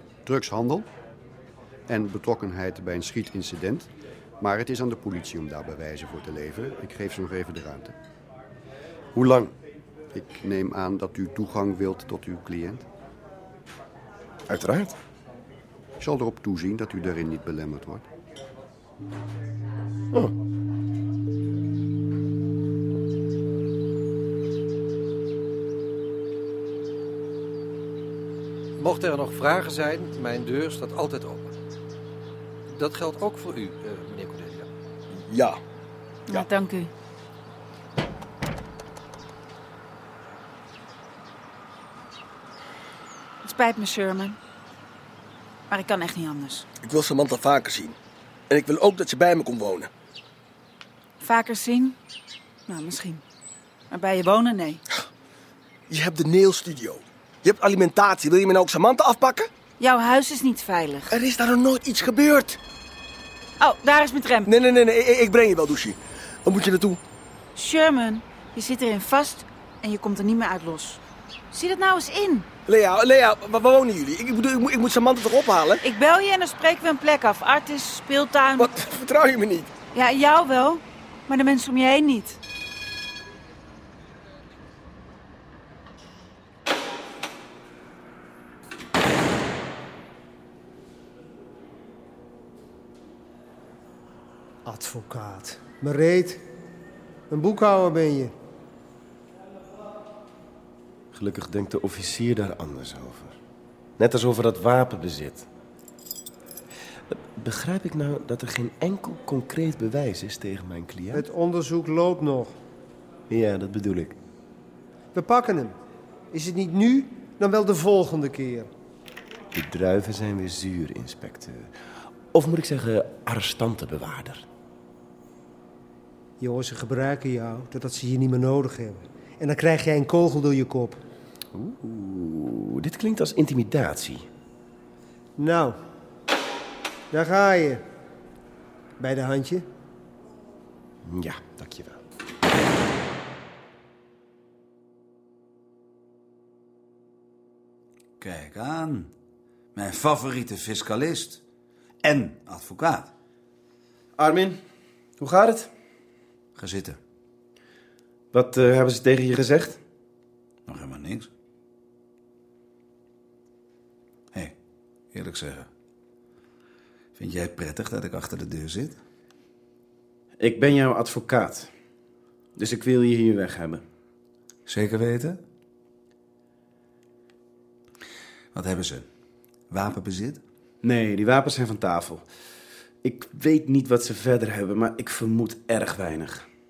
Drugshandel en betrokkenheid bij een schietincident. Maar het is aan de politie om daar bewijzen voor te leveren. Ik geef ze nog even de ruimte. Hoe lang? Ik neem aan dat u toegang wilt tot uw cliënt. Uiteraard. Ik zal erop toezien dat u daarin niet belemmerd wordt. Mochten er nog vragen zijn, mijn deur staat altijd open. Dat geldt ook voor u, eh, meneer Cordelia. Ja. Ja, dank u. Het spijt me, Sherman. Maar ik kan echt niet anders. Ik wil Samantha vaker zien. En ik wil ook dat ze bij me komt wonen. Vaker zien? Nou, misschien. Maar bij je wonen, nee. Je hebt de nail studio. Je hebt alimentatie. Wil je me nou ook Samantha afpakken? Jouw huis is niet veilig. Er is daar nog nooit iets gebeurd. Oh, daar is mijn tram. Nee, nee, nee. nee. Ik, ik breng je wel, douche. Waar moet je naartoe? Sherman, je zit erin vast en je komt er niet meer uit los. Zie dat nou eens in. Lea, Lea, waar, waar wonen jullie? Ik, bedoel, ik, moet, ik moet Samantha toch ophalen? Ik bel je en dan spreken we een plek af. Artis, speeltuin. Wat? Vertrouw je me niet? Ja, jou wel, maar de mensen om je heen niet. Advocaat. Maar reet, een boekhouder ben je. Gelukkig denkt de officier daar anders over. Net als over dat wapenbezit. Begrijp ik nou dat er geen enkel concreet bewijs is tegen mijn cliënt? Het onderzoek loopt nog. Ja, dat bedoel ik. We pakken hem. Is het niet nu, dan wel de volgende keer. De druiven zijn weer zuur, inspecteur. Of moet ik zeggen, arrestantenbewaarder. Jongens, ze gebruiken jou totdat ze je niet meer nodig hebben. En dan krijg jij een kogel door je kop. Oeh, dit klinkt als intimidatie. Nou, daar ga je. Bij de handje. Ja, dankjewel. Kijk aan. Mijn favoriete fiscalist. En advocaat. Armin, hoe gaat het? Ga zitten. Wat eh, hebben ze tegen je gezegd? Nog helemaal niks. Hé, hey, eerlijk zeggen. Vind jij het prettig dat ik achter de deur zit? Ik ben jouw advocaat. Dus ik wil je hier weg hebben. Zeker weten? Wat hebben ze? Wapenbezit? Nee, die wapens zijn van tafel. Ik weet niet wat ze verder hebben, maar ik vermoed erg weinig.